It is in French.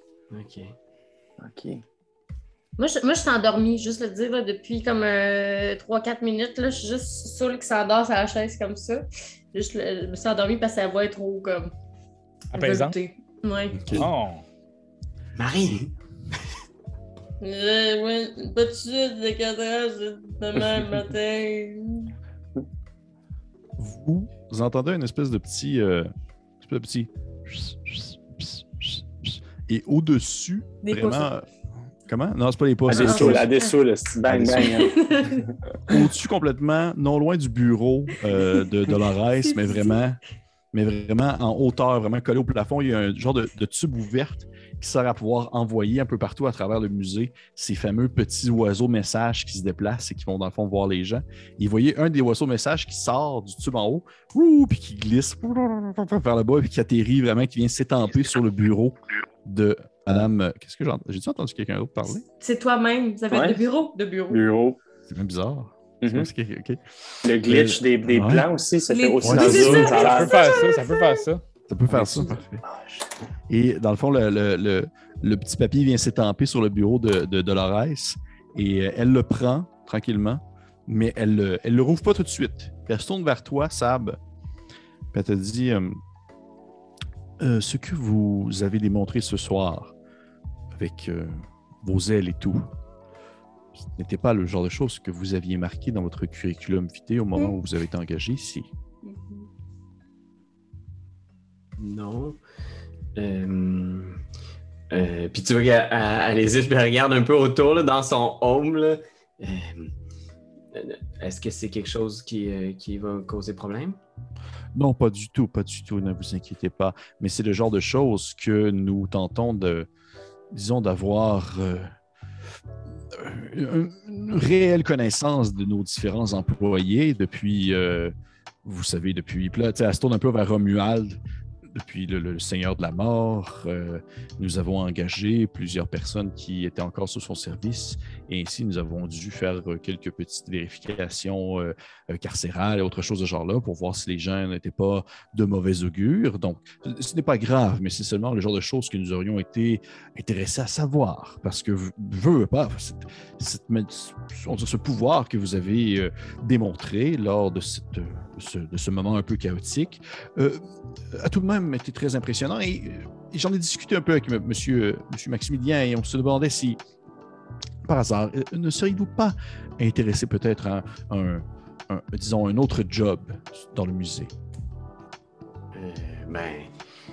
OK. OK. Moi, je, moi, je suis endormie, juste le dire, là, depuis comme 3-4 minutes. Là, je suis juste saoule qui s'endort sur la chaise comme ça. Juste, je me suis endormie parce que sa voix est trop comme. Apaisante? Ouais. Oh. Marie, Euh, ouais, pas de suite, de 4 heures, demain matin. Vous, vous entendez une espèce de petit. euh, espèce de petit. Et au-dessus, Des vraiment. Comment? Non, c'est pas les À pouces. des à des ah. saules, c'est bang, des bang. hein. au-dessus complètement, non loin du bureau euh, de Dolores, mais vraiment, mais vraiment en hauteur, vraiment collé au plafond. Il y a un genre de, de tube ouverte qui sert à pouvoir envoyer un peu partout à travers le musée ces fameux petits oiseaux messages qui se déplacent et qui vont dans le fond voir les gens. Et vous voyez un des oiseaux messages qui sort du tube en haut, ouh, puis qui glisse vers le bas, puis qui atterrit vraiment, qui vient s'étamper sur le bureau de Madame. euh, Qu'est-ce que j'ai entendu? J'ai-tu entendu quelqu'un d'autre parler? C'est toi-même. Ça fait Ouais. de bureau? De bureau. Bureau. C'est même bizarre. Mhm. Ok. Le glitch des, des Ouais. plans aussi, ça Les- fait aussi Ouais, dans Zoom. ça. Ça peut faire ça, ça peut faire ça. Ça peut faire ça, parfait. Ah, Et dans le fond, le, le- le- le petit papier vient s'étamper sur le bureau de, de Dolores et euh, elle le prend tranquillement, mais elle ne elle le rouvre pas tout de suite. Puis elle se tourne vers toi, Sab, puis elle te dit euh, Euh, Ce que vous avez démontré ce soir avec euh, vos ailes et tout, ce n'était pas le genre de choses que vous aviez marqué dans votre curriculum vitae au moment où vous avez été engagé ici? non. Euh, euh, puis tu vois qu'elle elle- elle hésite, puis elle regarde un peu autour là, dans son home. euh, Est-ce que c'est quelque chose qui, euh, qui va causer problème? Non, pas du tout, pas du tout, ne vous inquiétez pas. Mais c'est le genre de choses que nous tentons de, disons, d'avoir euh, euh, une réelle connaissance de nos différents employés depuis, euh, vous savez, depuis, puis là, se tourne un peu vers Romuald, depuis le, Seigneur de la Mort. Euh, nous avons engagé plusieurs personnes qui étaient encore sous son service et ainsi nous avons dû faire euh, quelques petites vérifications euh, carcérales et autre chose de ce genre-là pour voir si les gens n'étaient pas de mauvais augure. Donc, ce n'est pas grave, mais c'est seulement le genre de choses que nous aurions été intéressés à savoir. Parce que, veux pas, cette- ce pouvoir que vous avez démontré lors de, cette, ce, de ce moment un peu chaotique euh, a tout de même été très impressionnant. Et, euh, et j'en ai discuté un peu avec M. monsieur, monsieur Maximilien et on se demandait si, par hasard, euh, ne seriez-vous pas intéressé peut-être à un, un- disons, un autre job dans le musée? Euh, ben,